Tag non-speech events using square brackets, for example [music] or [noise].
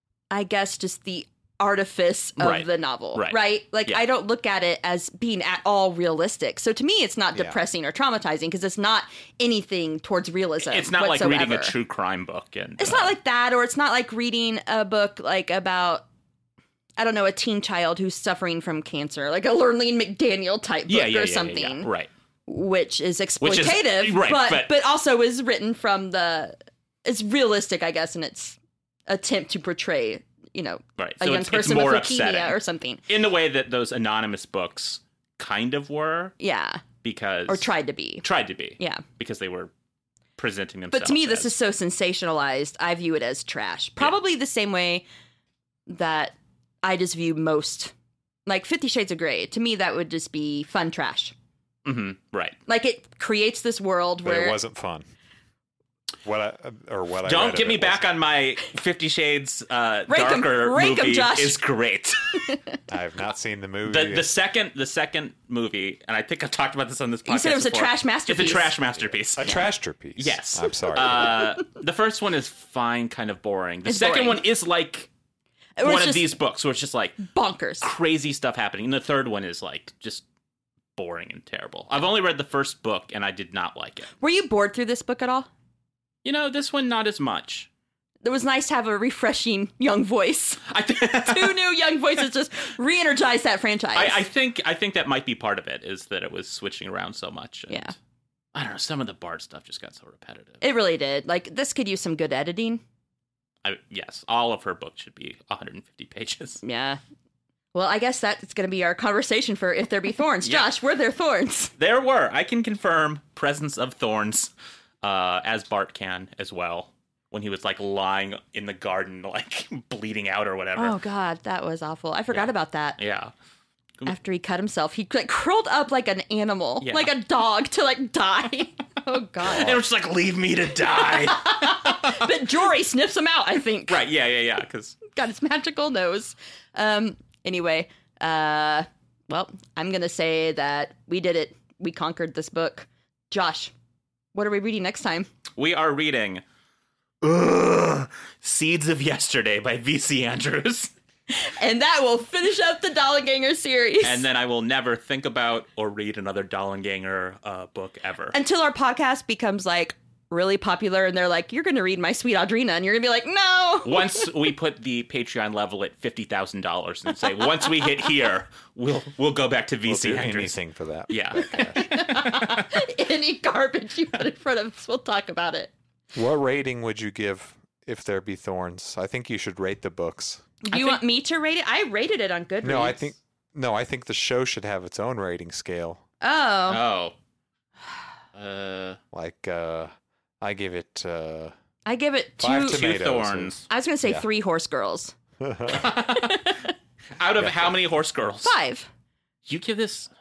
I guess, just the artifice of Right. the novel, Right. right? Like Yeah. I don't look at it as being at all realistic. So to me, it's not Yeah. depressing or traumatizing because it's not anything towards realism. it's not whatsoever. like reading a true crime book, and It's uh, not like that, or it's not like reading a book like about. I don't know, a teen child who's suffering from cancer, like a Lurleen McDaniel type book yeah, yeah, or yeah, something Yeah, yeah. Right. which is Which is- exploitative, right, but, but- but also is written from the it's realistic, I guess, in its attempt to portray you know Right. a So young it's- it's person more with leukemia upsetting. or something. In the way that those anonymous books kind of were, Yeah, because or tried to be. tried to be, Yeah, because they were presenting themselves. but to me, this as- is so sensationalized. I view it as trash. Probably the same way that I just view most, like Fifty Shades of Grey. To me, that would just be fun trash. Mhm, right. Like it creates this world But where it wasn't fun. What I uh, or what I read Don't of get me it back on my Fifty Shades uh, Rake 'em, Darker rake 'em, movie. Josh. Is great. was- I have not seen the movie. The, the second the second movie, and I think I've talked about this on this podcast. You said it was a before. trash masterpiece. It's a trash masterpiece. a trash piece. Yes. I'm sorry. Uh, the first one is fine, kind of boring. The It's second boring. one is like where one it's of just these books where it's just like bonkers. crazy stuff happening, and the third one is like just boring and terrible. I've only read the first book, and I did not like it. Were you bored through this book at all? You know, this one not as much. it was nice to have a refreshing young [laughs] voice. I think. Two new young voices just re-energized that franchise. I, I think I think that might be part of it is that it was switching around so much. and Yeah. I don't know. Some of the Bard stuff just got so repetitive. it really did. Like this could use some good editing. I, yes, all of her books should be 150 pages. [laughs] Yeah. Well, I guess that's going to be our conversation for if there be thorns. [laughs] Yeah. Josh, were there thorns? There were. I can confirm presence of thorns, uh, as Bart can as well. When he was like lying in the garden, [laughs] like bleeding out or whatever. Oh God, that was awful. I forgot about that. Yeah. After he cut himself, he like curled up like an animal, Yeah. like a dog, to like die. [laughs] oh [laughs] And God. it was just like, leave me to [laughs] die. but Jory sniffs him out. I think. right. Yeah. Yeah. Yeah. Because got his [laughs] magical nose. Um. Anyway, uh, well, I'm gonna say that we did it. We conquered this book. Josh, what are we reading next time? we are reading Ugh, Seeds of Yesterday by V.C. Andrews. And that will finish up the Doppelganger series. and then I will never think about or read another Dollenganger uh, book ever. until our podcast becomes like really popular, and they're like, "You're gonna read my sweet Audrina," and you're gonna be like, "No." [laughs] once we put the Patreon level at fifty thousand dollars and say, once we hit here, we'll we'll go back to we'll VC do E Andrews. anything for that. [laughs] Yeah, Any garbage you put in front of us, we'll talk about it. What rating would you give If There Be Thorns. I think you should rate the books. You I want me to rate it? I rated it on Goodreads. No, I think no, I think the show should have its own rating scale. Oh, Oh. Uh, Like uh I give it uh [laughs] I give it Five two. to- two Tomatoes. thorns. I was gonna say Yeah. three horse girls. Out of how many horse girls? Five. You give this.